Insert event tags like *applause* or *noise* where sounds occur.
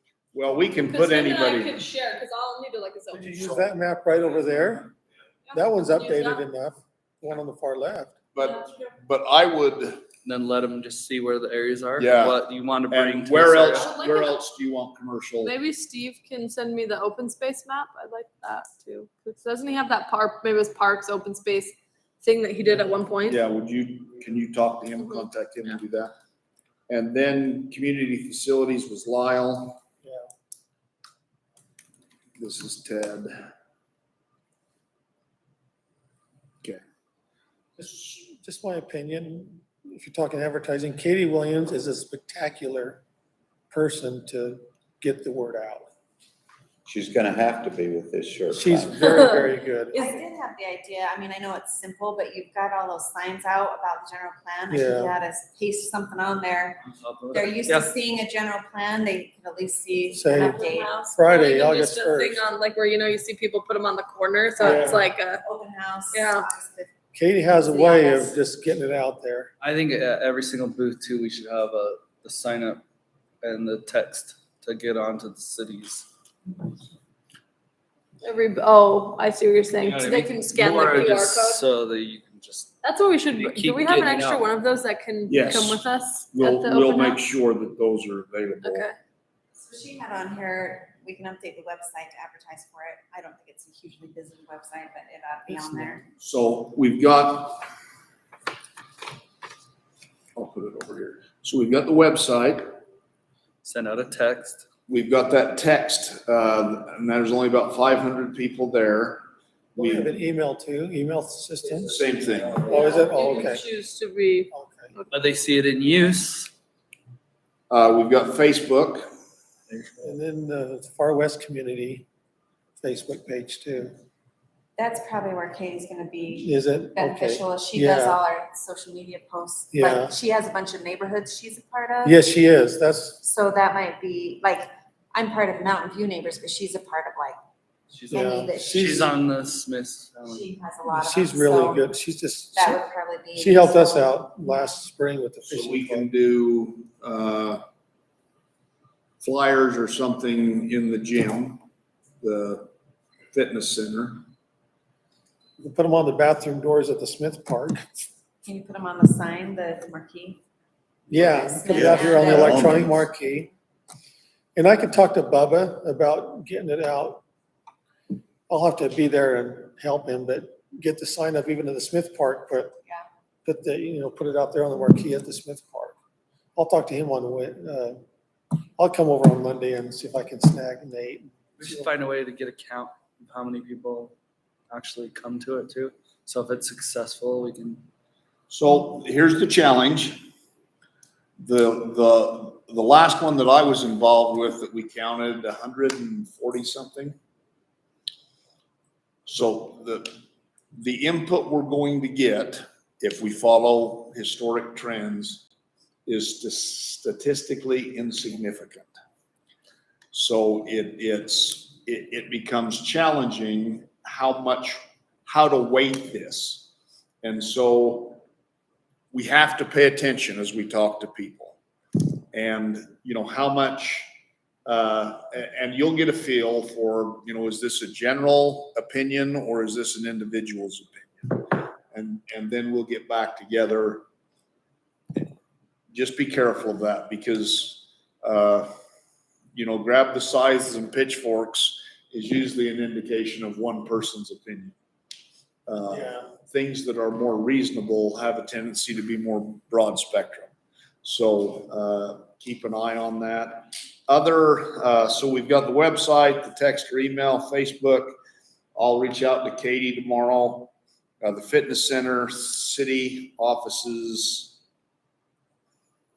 Well, we can 'Cause put him and I anybody, can share, because I'll need to look this up. Did you use that map right over there? That one's updated enough, one on the far left. But, but I would, Then let them just see where the areas are. Yeah. What you want to bring. and to where this else, area. where else do you want commercial? Maybe Steve can send me the open space map. I'd like that too. 'Cause Doesn't he have that park, maybe it was parks, open space thing that he did at one point? Yeah, would you, can you talk to him, contact him and do that? And then community facilities was Lyle. Yeah. This is Ted. Just just my opinion, if you're talking advertising, Katie Williams is a spectacular person to get the word out. She's gonna have to be with this shirt. *laughs* She's very, very good. I did have the idea, I mean, I know it's simple, but you've got all those signs out about the general plan. I Yeah. think you gotta paste something on there. On top of it. They're used to Yeah. seeing a general plan, they can at least see Say- an update. Friday, Or even August just a thing 1st. on, Like where, you know, you see people put them on the corner, so it's Yeah. like a, Open house. Yeah. Oxford. Katie has a Yeah, way of that's- just getting it out there. I think at every single booth too, we should have a, the sign up and the text to get onto the cities. every, oh, I see what you're saying. You know what I So they mean? can scan the More QR just code. So that you can just, That's what we should, You do keep we have an getting extra out. one of those that can Yes. come with us? at We'll, the we'll open make house? sure that those are available. Okay. So she had on here, we can update the website to advertise for it. I don't think it's a hugely busy website, but it ought to be It's on there. So we've got, I'll put it over here. So we've got the website, send out a text. we've got that text, uh, and there's only about five hundred people there. We have We, an email too, email system. same thing. Oh, is it? Oh, You can okay. Choose to be, Okay. But they see it in use. Uh, we've got Facebook. And then the Far West Community Facebook page too. That's probably where Katie's gonna be Is it? Okay. beneficial. She does Yeah. all our social media posts. Yeah. Like, she has a bunch of neighborhoods she's a part of. Yes, she is. That's, So that might be, like, I'm part of Mountain View Neighbors, but she's a part of like She's on, many yeah, that she, she's on the Smiths. she has a lot of. Oh. she's them, really so good. She's just, That would probably be. she helped us useful. out last spring with the So we fishing. can club. do, uh, flyers or something in the gym, the fitness center. We Put them on the bathroom doors at the Smith *laughs* Park. Can you put them on the sign, the marquee? Yeah, Yes, put it out here on the yeah. electronic marquee. And I could talk to Bubba about getting it out. I'll have to be there and help him, but get the sign up even to the Smith Park, but Yeah. put the, you know, put it out there on the marquee at the Smith Park. I'll talk to him on, Wed- uh, I'll come over on Monday and see if I can snag Nate. We should find a way to get a count of how many people actually come to it too. So if it's successful, we can So here's the challenge. The, the, the last one that I was involved with that we counted a hundred and forty something. So the, the input we're going to get, if we follow historic trends, is stas- statistically insignificant. So it, it's, it, it becomes challenging how much, how to weight this. And so we have to pay attention as we talk to people. And, you know, how much, uh, a- and you'll get a feel for, you know, is this a general opinion or is this an individual's opinion? And, and then we'll get back together. Just be careful of that because, uh, you know, grab the sizes and pitchforks is usually an indication of one person's opinion. Uh, Yeah. things that are more reasonable have a tendency to be more broad spectrum. So uh, keep an eye on that. Other, uh, so we've got the website, the text or email, Facebook. I'll reach out to Katie tomorrow. Uh, The fitness center, city offices.